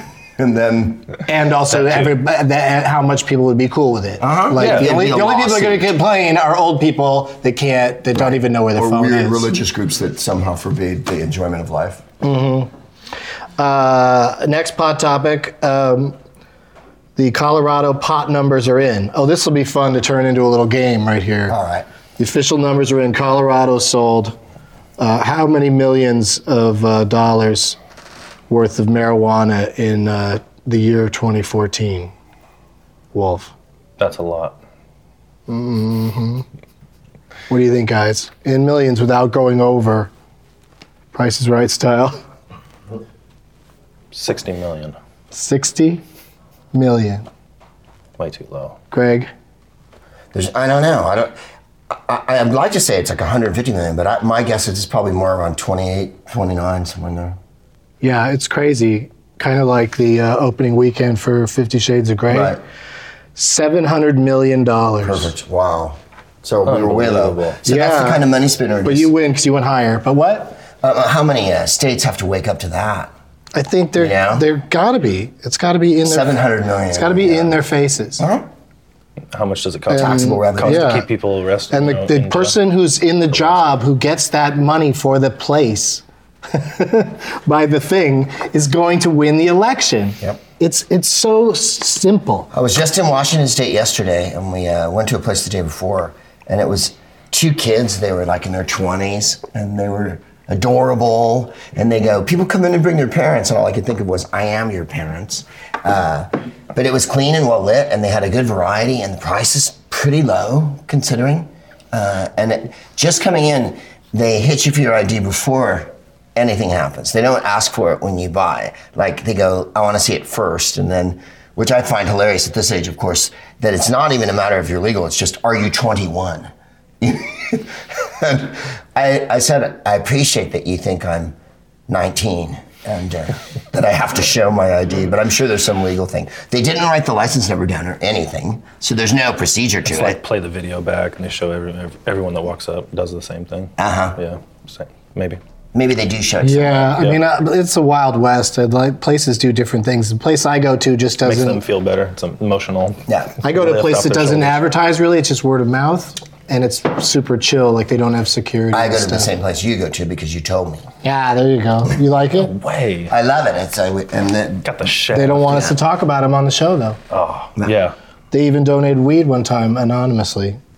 And then And also, every, that, how much people would be cool with it. Uh-huh. Like Yeah, the it'd only, be a the only people that are going to lawsuit. complain are old people that can't, that don't even know where their or phone weird is. religious groups that somehow forbade the enjoyment of life. Uh, next pot topic: um, the Colorado pot numbers are in. Oh, this will be fun to turn into a little game right here. All right. The official numbers are in. Colorado sold uh, how many millions of uh, dollars worth of marijuana in uh, the year 2014? Wolf. That's a lot. What do you think, guys? In millions without going over Price is Right style. 60 million. 60 million. Way too low. Greg? There's, I don't know. I don't. I, I- I'd like to say it's like 150 million, but I, my guess is it's probably more around 28, 29, somewhere in there. Yeah, it's crazy. Kind of like the uh, opening weekend for Fifty Shades of Grey. Right. $700 million. Perfect. Wow. So we were way low. Unbelievable. So that's Yeah. the kind of money spinner. it But is. you win because you went higher. But what? Uh, uh, how many uh, states have to wake up to that? I think there Yeah. there gotta be. It's gotta be in their 700 million, It's gotta be yeah. in their faces. How much does it cost? Taxable revenue. Cost yeah. to keep people arrested. And you know, uh, the, in the jail. person who's in the job who gets that money for the place by the thing is going to win the election. Yep. It's it's so s- simple. I was just in Washington State yesterday, and we uh, went to a place the day before, and it was two kids. They were like in their twenties, and they were adorable. And they go, people come in and bring their parents, and all I could think of was, I am your parents. Uh, but it was clean and well lit, and they had a good variety, and the price is pretty low considering. Uh, and it, just coming in, they hit you for your ID before anything happens. They don't ask for it when you buy. Like they go, I want to see it first, and then, which I find hilarious at this age, of course, that it's not even a matter of you're legal. It's just, are you 21? and I, I said, I appreciate that you think I'm 19 and uh, that I have to show my ID, but I'm sure there's some legal thing. They didn't write the license number down or anything, so there's no procedure to It's it. like play the video back, and they show every, ev- everyone that walks up does the same thing. Uh Uh-huh. huh. Yeah, same, maybe. Maybe they do show it. Yeah, I Yeah. mean, uh, it's the Wild West. I'd like places do different things. The place I go to just Makes doesn't. them feel better. It's emotional. Yeah. I go to a lift place off that their doesn't shoulders. advertise really. It's just word of mouth, and it's super chill. Like they don't have security. I and go to the stuff. same place you go to because you told me. Yeah, there you go. You like it? Way. I love it. It's uh, and then Got the shit. They don't want us to talk about them on the show though. Yeah. They even donated weed one time anonymously.